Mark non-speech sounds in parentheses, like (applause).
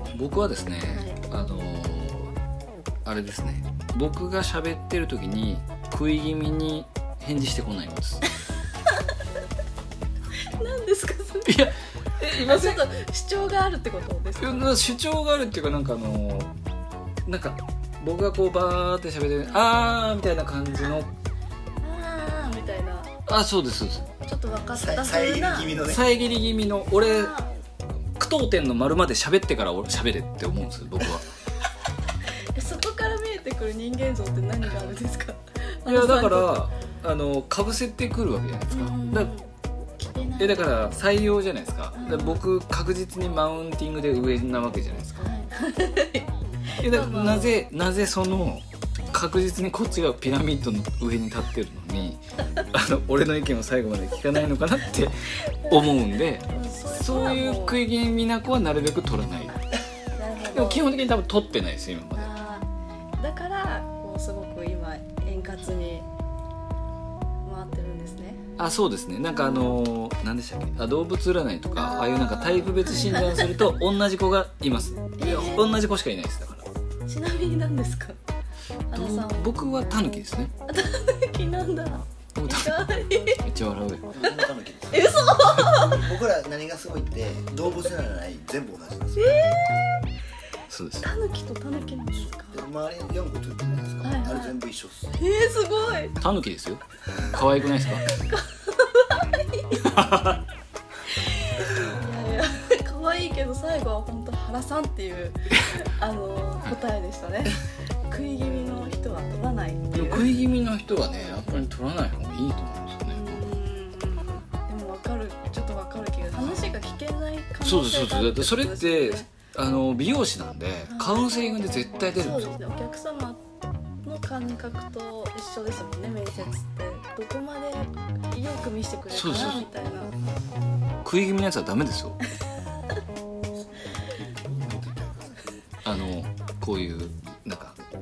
僕はですね、はいあのーあれですね僕が喋ってる時に食い気味に返事してこないんです何ですかそれいやえいまちせょんっと主張があるってことですか主張があるっていうかなんかあのーなんか僕がこうバーって喋って「あー」みたいな感じのああみたいな「あそうですそうですちょっと分かっさた遮風りな気味のね遮り気味の俺あ句読点の丸まで喋ってから俺喋れって思うんですよ僕はーそこから見えてくる人間像って何があるんですかいやだからあのかぶせてくるわけじゃないですかだからえだから採用じゃないですかうん、だから僕確実にマウンティングで上なわけじゃないですからはいえだまあまあなぜなぜその確実にこっちがピラミッドの上に立ってるの (laughs) にあの俺の意見を最後まで聞かないのかなって思うんでうんそれそういう食い気味な子はなるべく取らないなるほどでも基本的に多分取ってないですよ今まであーだからこうすごく今円滑に回ってるんですねあそうですねなんかあのー何でしたっけあ動物占いとあーかああいうなんかタイプ別診断すると同じ子がいますえー同じ子しかいないですだからちなみに何ですかど花うさん僕はタヌキですねタヌキなんだ僕タヌキかわいいめっちゃ笑うよ僕もタヌキですえ嘘僕ら何がすごいって動物ならない全部同じなんですよそうですタヌキとタヌキなんですかで周りに4個ついてるじゃないですか、はいはいあれ全部一緒っすえー、すごいタヌキですよ可愛くないですかいやいや可愛いけど最後は本当原さんっていうあの答えでした (laughs) ね食い気味の人は取らないってでもいう食い気味の人はねやっぱり取らない方がいいと思うんですようね、んでも分かるちょっと分かる気が話が聞けない可能性そうですそうですがあだるってそれっことてですよねあの美容師なんでカウンセリングで絶対出るんそでようですすねお客様の感覚と一緒ですもんね面接ってどこまでよく見せてくれるかそうそうなそうみたいな食い気味のやつはダメです (laughs) よあのこういうなんか